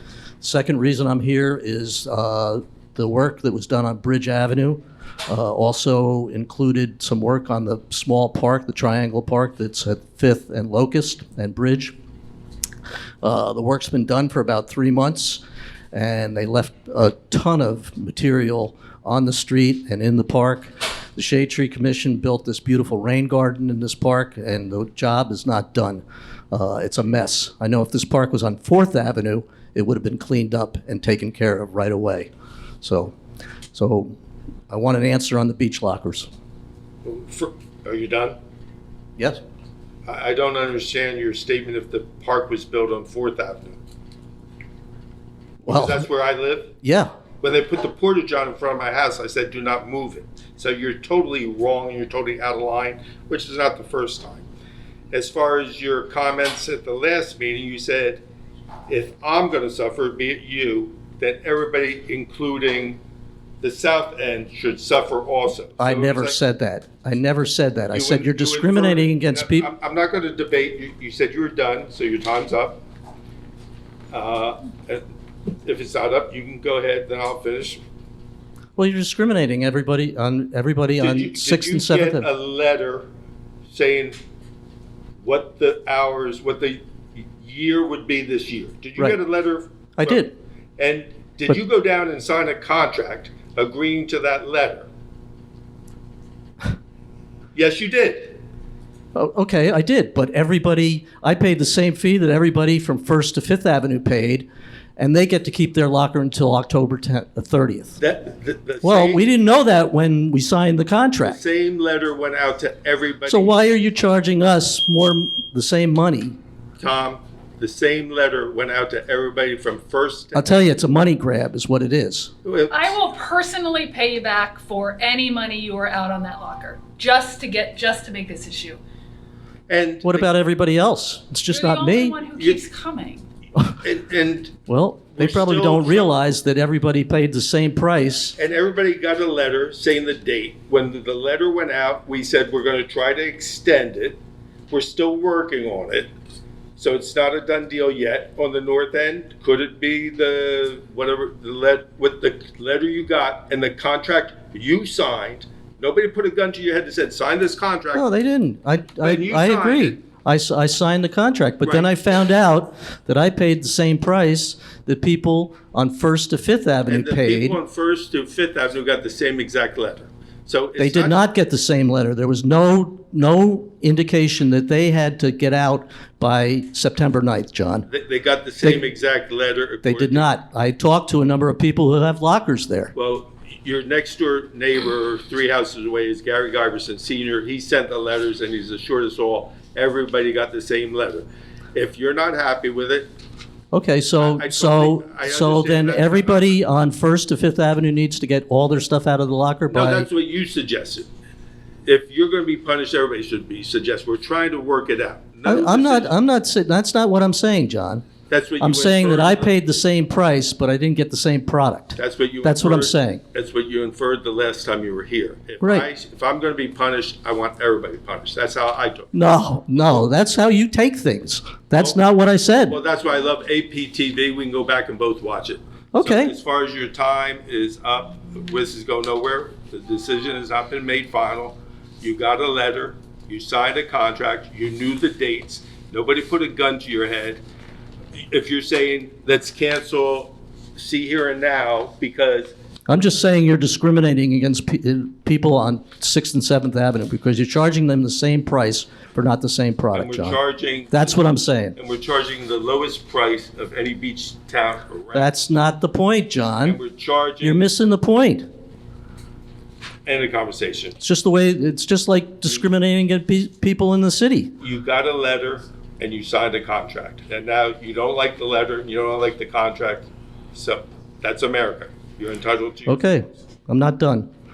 Second reason I'm here is uh, the work that was done on Bridge Avenue uh, also included some work on the small park, the Triangle Park that's at Fifth and Locust and Bridge. Uh, The work's been done for about three months, and they left a ton of material on the street and in the park. The Shade Tree Commission built this beautiful rain garden in this park, and the job is not done. Uh, It's a mess. I know if this park was on Fourth Avenue, it would have been cleaned up and taken care of right away. So, so I want an answer on the beach lockers. For- Are you done? Yes? I I don't understand your statement if the park was built on Fourth Avenue. Because Well, that's where I live. yeah, When they put the portage on in front of my house, I said, do not move it. So you're totally wrong and you're totally out of line, which is not the first time. As far as your comments at the last meeting, you said, if I'm going to suffer, be it you, then everybody, including the South End, should suffer also. I So never it's said like- that. I never said that. I You said in- you're you infer- discriminating against I'm- people. I'm not going to debate. You, you said you were done, so your time's up. Uh, If it's not up, you can go ahead, then I'll finish. Well, you're discriminating everybody on everybody Did you- on sixth and Did seventh. you get a letter saying what the hours, what the year would be this year? Did you Right. get a letter? I from- did. And did But- you go down and sign a contract agreeing to that letter? Yes, you did. Oh, Okay, I did, but everybody, I paid the same fee that everybody from First to Fifth Avenue paid, and they get to keep their locker until October tenth, thirtieth. That, the- the Well, same- we didn't know that when we signed the contract. Same letter went out to everybody. So why are you charging us more, the same money? Tom, the same letter went out to everybody from first. I'll tell you, it's a money grab is what it is. I will personally pay you back for any money you were out on that locker, just to get, just to make this issue. And What about everybody else? It's just You're not the only me. one who You- keeps coming. And, and Well, they We're probably still don't trying- realize that everybody paid the same price. and everybody got a letter saying the date. When the, the letter went out, we said we're going to try to extend it. We're still working on it. So it's not a done deal yet. On the north end, could it be the whatever the let with the letter you got and the contract you signed? Nobody put a gun to your head and said, "Sign this contract." No, they didn't. I, Then I, you I signed it. agree. I, s- I signed the contract, but then Right. I found out that I paid the same price that people on First to Fifth Avenue And the paid. people on First to Fifth Avenue got the same exact letter. So it's They did not get the same letter. There was no, no indication that they had to get out by September 9th, John. They, they got the same exact letter. They did not. I talked to a number of people who have lockers there. Well, your next door neighbor, three houses away, is Gary Giverson Senior. He sent the letters, and he's assured us all everybody got the same letter. If you're not happy with it, Okay, so, I- I so, totally- I so understand then that. everybody on First to Fifth Avenue needs to get all their stuff out of the locker no, by, that's what you suggested. If you're going to be punished, everybody should be suggested. We're trying to work it out. None I- of I'm this not, is- I'm not, sa- that's not what I'm saying, John. That's what you. I'm saying that I inferred. paid the same price, but I didn't get the same product. That's what you. That's what I'm inferred- saying. That's what you inferred the last time you were here. If Right. I- If I'm going to be punished, I want everybody punished. That's how I do. it. No, no, that's how you take things. That's not what I said. Well, that's why I love APTV. We can go back and both watch it. So Okay. As far as your time is up, this is going nowhere. The decision has not been made final. You got a letter, you signed a contract, you knew the dates. Nobody put a gun to your head. If you're saying, let's cancel see here and now because I'm just saying you're discriminating against pe- uh, people on Sixth and Seventh Avenue because you're charging them the same price for not the same and product, we're John. charging That's what I'm saying. and we're charging the lowest price of any beach town around. That's not the point, and John. we're charging You're missing the point. end of conversation. It's just the way, it's just like discriminating against pe- people in the city. You got a letter and you signed a contract, and now you don't like the letter and you don't like the contract. So that's America. You're entitled to. Okay, I'm not done.